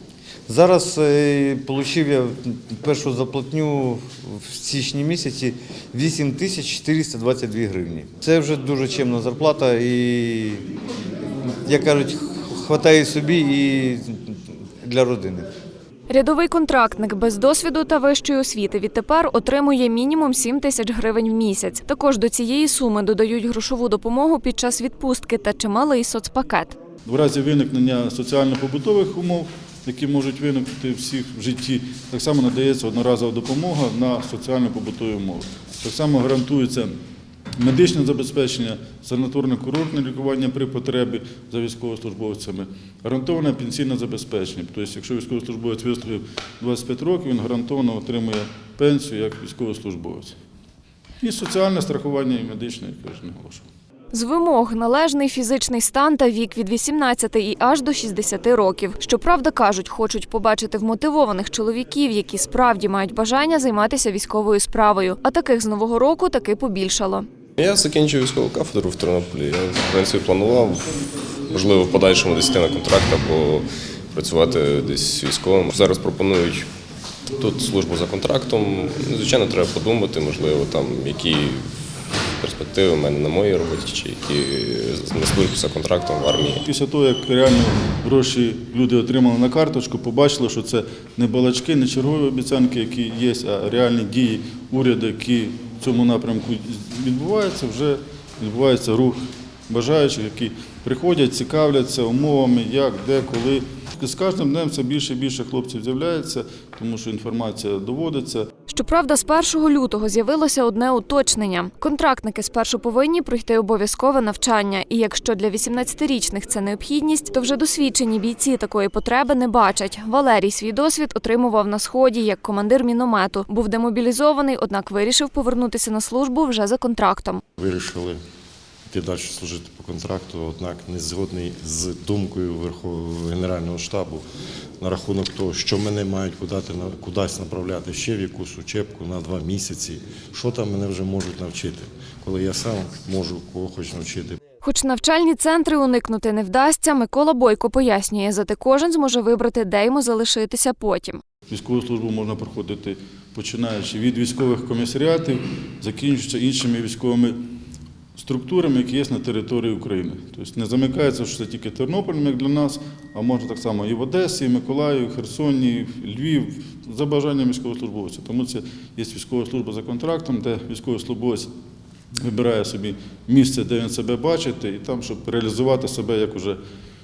Зараз е, отримав я першу заплатню в січні місяці 8 тисяч 422 гривні. Це вже дуже чемна зарплата і, як кажуть, хватає собі і для родини. Рядовий контрактник без досвіду та вищої освіти відтепер отримує мінімум 7 тисяч гривень в місяць. Також до цієї суми додають грошову допомогу під час відпустки та чималий соцпакет. В разі виникнення соціально-побутових умов, які можуть виникнути всіх в житті, так само надається одноразова допомога на соціально-побутові умови. Так само гарантується медичне забезпечення, санаторно-курортне лікування при потребі за військовослужбовцями, гарантоване пенсійне забезпечення. Тобто, якщо військовослужбовець вислужив 25 років, він гарантовано отримує пенсію як військовослужбовець. І соціальне страхування і медичне, як я вже наголошував. З вимог належний фізичний стан та вік від 18 і аж до 60 років. Щоправда, кажуть, хочуть побачити вмотивованих чоловіків, які справді мають бажання займатися військовою справою. А таких з нового року таки побільшало. Я закінчив військову кафедру в Тернополі. Я в принципі планував, можливо, в подальшому десь на контракт або працювати десь військовим. Зараз пропонують тут службу за контрактом. Ну, Звичайно, треба подумати, можливо, там які перспективи в мене на моїй роботі, чи які службу контрактом в армії. Після того, як реально гроші люди отримали на карточку, побачили, що це не балачки, не чергові обіцянки, які є, а реальні дії уряду, які в цьому напрямку відбуваються, вже відбувається рух бажаючих, які приходять, цікавляться умовами, як, де, коли. З кожним днем все більше і більше хлопців з'являється, тому що інформація доводиться. Щоправда, з 1 лютого з'явилося одне уточнення: контрактники спершу повинні пройти обов'язкове навчання. І якщо для 18-річних це необхідність, то вже досвідчені бійці такої потреби не бачать. Валерій свій досвід отримував на сході як командир міномету. Був демобілізований, однак вирішив повернутися на службу вже за контрактом. Вирішили йти далі служити по контракту, однак не згодний з думкою Верховного Генерального штабу на рахунок того, що мене мають кудати, на- кудись направляти ще в якусь учебку на два місяці. Що там мене вже можуть навчити, коли я сам можу кого хоч навчити. Хоч навчальні центри уникнути не вдасться, Микола Бойко пояснює, зате кожен зможе вибрати, де йому залишитися потім. Військову службу можна проходити починаючи від військових комісаріатів, закінчуючи іншими військовими структурами, які є на території України. Тобто не замикається, що це тільки Тернопіль, як для нас, а можна так само і в Одесі, і Миколаїв, і Херсоні, і Львів, за бажанням військовослужбовця. Тому це є військова служба за контрактом, де військовослужбовець вибирає собі місце, де він себе бачить, і там, щоб реалізувати себе як уже